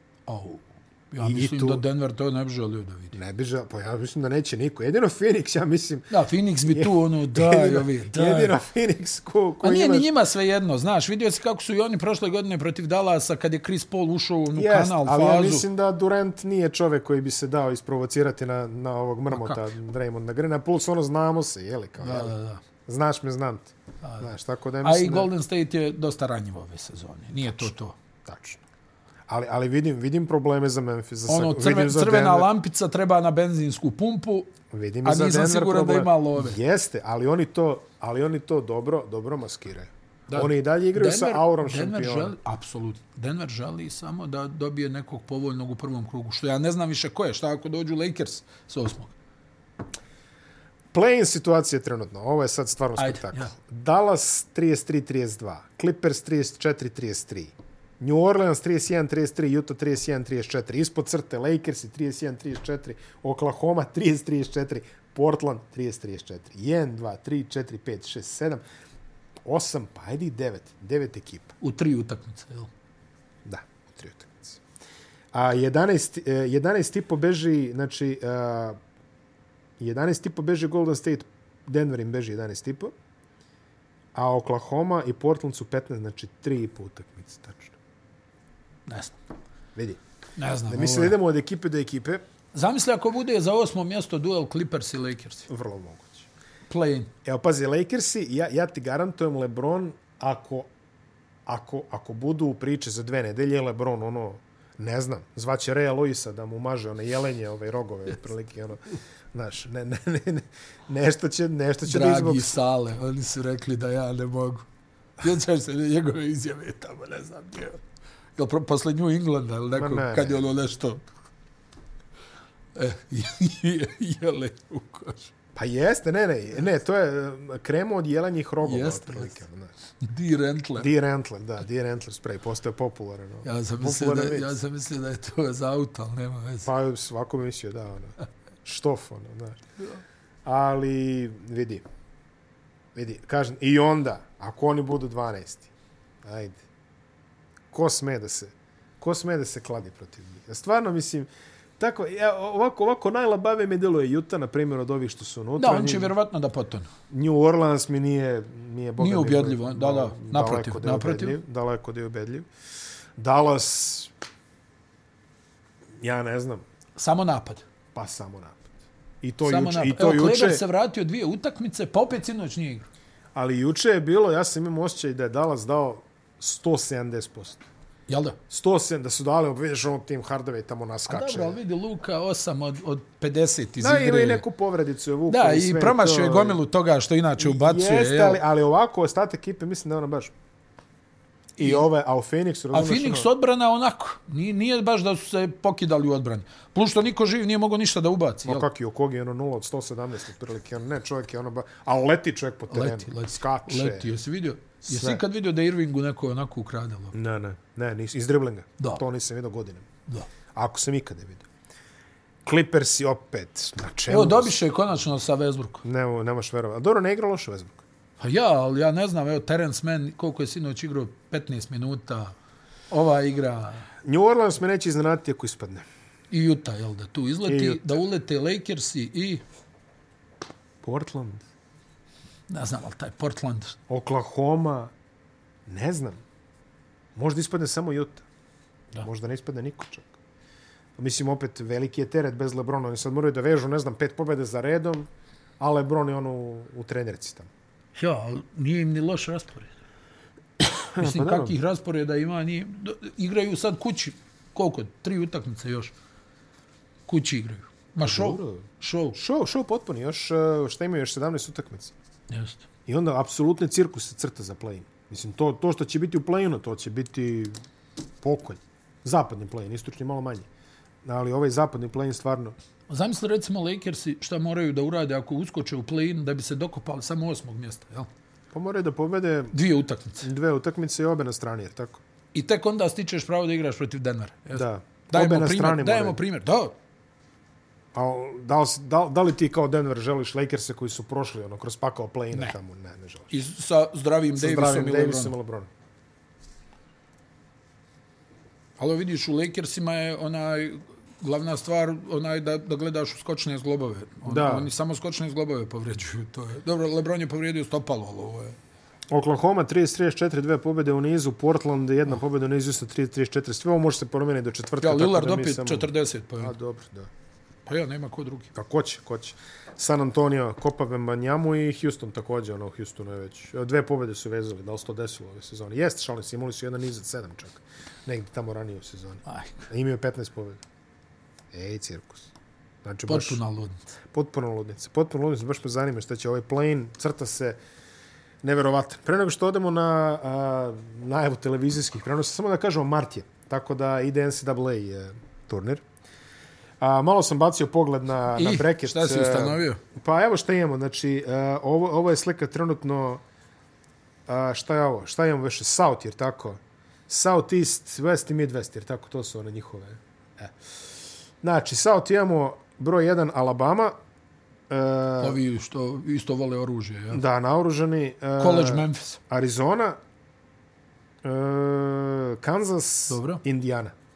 Au. Ja I mislim tu- da Denver to ne bi želio da vidi. Ne bi žao, pa ja mislim da neće niko. Jedino Phoenix, ja mislim. Da, Phoenix bi tu ono, daj, jedino, ovi, daj. jedino Phoenix ko, ko A nije ni imaš- njima sve jedno, znaš, vidio si kako su i oni prošle godine protiv Dallasa kad je Chris Paul ušao u onu Jest, kanal ali fazu. ja mislim da Durant nije čovek koji bi se dao isprovocirati na, na ovog mrmota Draymonda Greena. Puls, ono, znamo se, jeli kao, Da, jeli. da, da. Znaš me, znam te. Znaš, tako da ja A mislim i da- Golden State je dosta ranjiv ove sezone. Nije to to. Tačno. Ali, ali vidim, vidim probleme za Memphis. Za Ono, Sacra- crve, vidim za crvena Denver. lampica treba na benzinsku pumpu. Vidim A i za nisam Denver siguran da problem. ima love. Jeste, ali oni to, ali oni to dobro, dobro maskiraju. Da. Da. Oni i dalje igraju sa aurom Denver šampiona. želi, apsolutno. Denver želi samo da dobije nekog povoljnog u prvom krugu, što ja ne znam više ko je. Šta ako dođu Lakers s osmog? Play-in situacija trenutno. Ovo je sad stvarno Ajde, spektakl. ja. Dallas 33-32, Clippers 34-33, New Orleans 31-33, Utah 31-34, ispod crte Lakers 31-34, Oklahoma 30-34, Portland 30-34. 1, 2, 3, 4, 5, 6, 7, 8, pa ajde i 9. 9 ekipa. U tri utakmice, jel? Da, u tri utakmice. A 11, eh, 11 i po beži, znači, eh, 11 i po beži Golden State, Denver im beži 11 i po, a Oklahoma i Portland su 15, znači 3 i po utakmice, tačno. Ne znam. Vidi. Ne znam. Da ovo mi je- se idemo od ekipe do ekipe, Zamisli ako bude za osmo mjesto duel Clippers i Lakers. vrlo moguće. Play-in. Evo, pazi, Lakersi, ja, ja ti garantujem LeBron, ako, ako, ako budu u priče za dve nedelje, LeBron, ono, ne znam, zvaće Rea Luisa da mu maže one jelenje, ove rogove, otprilike, ono, znaš, ne, ne, ne, ne, nešto će, nešto će da Dragi izbog... Sale, oni su rekli da ja ne mogu. Sjećaš se njegove izjave tamo, ne znam gdje. Jel pro, posle New Englanda ili neko, Ma ne. kad je ono nešto... E, je- jele u košu. Pa jeste, ne, ne, ne, to je e, kremo od jelenjih rogova, Jeste, jeste, otprilike, jeste. ono, znaš. Di Rentler. Di Rentler, da, Di Rentler spray, postao je popularan. ono. Ja sam, mislio da, Popularan vic. ja sam mislio da je to za auto, ali nema veze. Pa svako bi mislio da, ono, štof, ono, znaš. Ali, vidi, vidi, kažem, i onda, ako oni budu 12. Ajde. Ko sme da se, ko sme da se kladi protiv njih? Ja stvarno mislim, tako, ja, ovako, ovako najlabave mi deluje Juta, na primjer, od ovih što su unutra. Da, on će Njih- vjerovatno da potonu. New Orleans mi nije nije boga Nije mi, ubjedljivo, da, da, daleko naprotiv, da je naprotiv. ubedljiv, Daleko da je ubedljiv. Dallas, ja ne znam, Samo napad. pa samo napad. I to Samo juče, napad. i to Evo, juče, Kleber se vratio dvije utakmice, pa opet sinoć nije igrao. ali juče je bilo, ja sam imao osjećaj da je Dallas dao 170%. Jel da? 107 da su dali, vidiš ono tim Hardaway tamo A naskače. Dobro, ali vidi Luka 8 od, od 50 iz da, igre. ima i neku povredicu je vukao. Da, i sve promašio je to. gomilu toga što inače ubacuje. Jeste, jel? ali, ali ovako, ostatak ekipe, mislim da je ona baš... I ove, a u Phoenixu, A razumiješ, ono- Phoenix odbrana onako. Nije, nije baš da su se pokidali u odbrani. Plus što niko živ nije mogao ništa da ubaci. Ma Jel? kak je Okogi, ono 0 od 117 otprilike, ono ne, čovjek je ono ba... A leti čovjek po terenu, Leti, leti. skače. Leti, jesi vidio? Jesi Sve. ikad vidio da je Irvingu neko onako ukradalo? Ne, ne, ne, nis, iz driblinga. Da. To nisam vidio godinama. Da. Ako sam ikada vidio. Clippers i opet, na čemu? Evo, dobiše je konačno sa Westbrookom. Ne, nemaš verovati. A Dobro, ne igra loše Westbrook. Pa ja, ali ja ne znam, evo, Terence Mann, koliko je sinoć igrao? 15 minuta. Ova igra New Orleans me neće iznenaditi ako ispadne. i Utah, jel da, tu I izleti, Utah. da ulete Lakersi i, Portland, ne znam, ali taj Portland, Oklahoma, ne znam. Možda ispadne samo Utah. Da. Možda ne ispadne niko čak. Mislim, opet, veliki je teret bez Lebrona. Oni sad moraju da vežu, ne znam, pet pobjede za redom, a Lebron je ono u, u trenerci tamo. Ja, ali nije im ni loš raspored. Mislim, Pa pa naravno. kakvih rasporeda ima, nije, do- igraju sad kući, koliko, tri utakmice još. Kući igraju. Ma show, Pa dobro. show. Show, show potpuni, još, e, šta imaju, još 17 utakmica. Jeste. I onda, apsolutni cirkus se crta za play-in. Mislim, to, to što će biti u play-inu, to će biti pokolj. Zapadni play-in, istočni malo manje. Ali ovaj zapadni play-in stvarno... Zamisli recimo Lakersi šta moraju da urade ako uskoče u play-in da bi se dokopali samo osmog mjesta, jel? Pa moraju da pobede Dvije utakmice. dve utakmice i obe na strani, jer tako? I tek onda stičeš pravo da igraš protiv Denvera. jel? Da. Dajemo Obe na primjer, strani dajemo moraju. primjer. Da, A da li, si- da, da li ti kao Denver želiš Lakerse koji su prošli ono, kroz pakao play-ina tamo? Ne, ne želiš. I sa zdravim Sa Davisom zdravim i Davisom Lebronom. i Lebronom. Ali vidiš, u Lakersima je onaj glavna stvar onaj da, da gledaš u skočne zglobove. On, Da. Oni samo skočne zglobove povređuju. To je. Dobro, Lebron je povrijedio stopalo, ali ovo je... Oklahoma 30-34, dve pobjede u nizu, Portland jedna pobjeda u nizu, isto 30-34. Sve ovo može se promijeniti do četvrtka. Oh. Ja, E, tako da Lillard mi opet samo- 40 pojena. A, dobro, da. Pa ja, nema ko drugi. Pa ko će, ko će. San Antonio, Kopa Vembanjamu i Houston također, ono, Houston je već. e, Dve pobjede su vezali, da li se to desilo ove sezone. Jeste, šalim se, imali su jedan niz od sedam čak. Negdje tamo ranije u sezoni. Aj, A imaju 15 pobjeda. Ej, cirkus. Znači, baš potpuna ludnica. potpuno ludnica. Potpuno ludnica, baš me zanima šta će ovaj plane, crta se neverovatan. Pre nego što odemo na a, najavu televizijskih prenosa, samo da kažemo mart je, tako da ide NCAA e, turnir. A, malo sam bacio pogled na, na I, bracket. šta si e, ustanovio? Pa evo šta imamo, znači e, ovo, ovo je slika trenutno, a, šta je ovo, šta imamo više, South, jer tako? South, East, West i Midwest, jer tako, to su one njihove. E. Znači, South imamo broj 1 Alabama, e, Ovi što isto vole oružje, ja. Da, naoružani. Uh, College Memphis. Arizona, uh, Kansas, Dobro. Indiana.